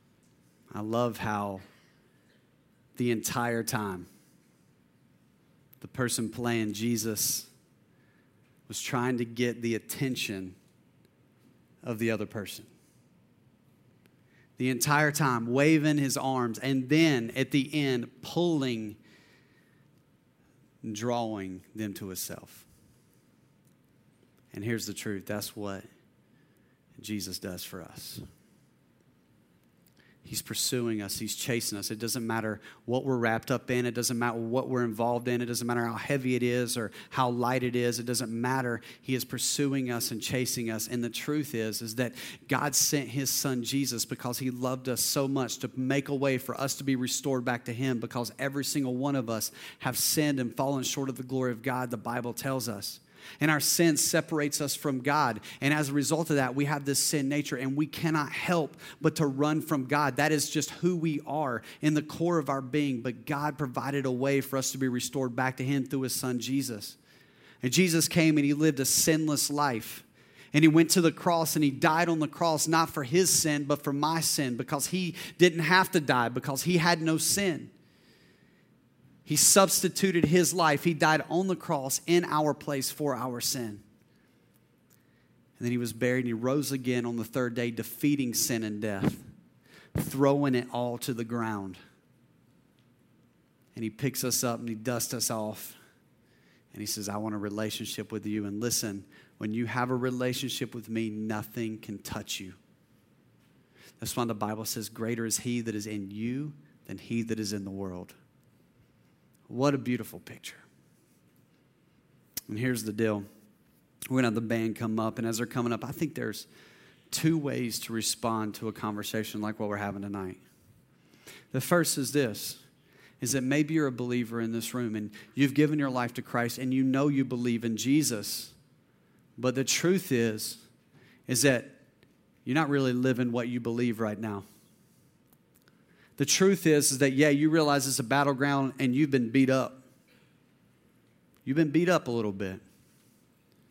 I love how the entire time the person playing Jesus was trying to get the attention of the other person. The entire time, waving his arms, and then at the end, pulling, drawing them to himself. And here's the truth that's what Jesus does for us. He's pursuing us. He's chasing us. It doesn't matter what we're wrapped up in. It doesn't matter what we're involved in. It doesn't matter how heavy it is or how light it is. It doesn't matter. He is pursuing us and chasing us. And the truth is, is that God sent his son Jesus because he loved us so much to make a way for us to be restored back to him because every single one of us have sinned and fallen short of the glory of God, the Bible tells us. And our sin separates us from God. And as a result of that, we have this sin nature and we cannot help but to run from God. That is just who we are in the core of our being. But God provided a way for us to be restored back to Him through His Son Jesus. And Jesus came and He lived a sinless life. And he went to the cross and he died on the cross, not for his sin, but for my sin, because he didn't have to die, because he had no sin. He substituted his life. He died on the cross in our place for our sin. And then he was buried and he rose again on the third day, defeating sin and death, throwing it all to the ground. And he picks us up and he dusts us off. And he says, I want a relationship with you. And listen, when you have a relationship with me, nothing can touch you. That's why the Bible says, Greater is he that is in you than he that is in the world. What a beautiful picture. And here's the deal we're going to have the band come up, and as they're coming up, I think there's two ways to respond to a conversation like what we're having tonight. The first is this is that maybe you're a believer in this room and you've given your life to Christ and you know you believe in Jesus. But the truth is is that you're not really living what you believe right now. The truth is, is that, yeah, you realize it's a battleground and you've been beat up. You've been beat up a little bit.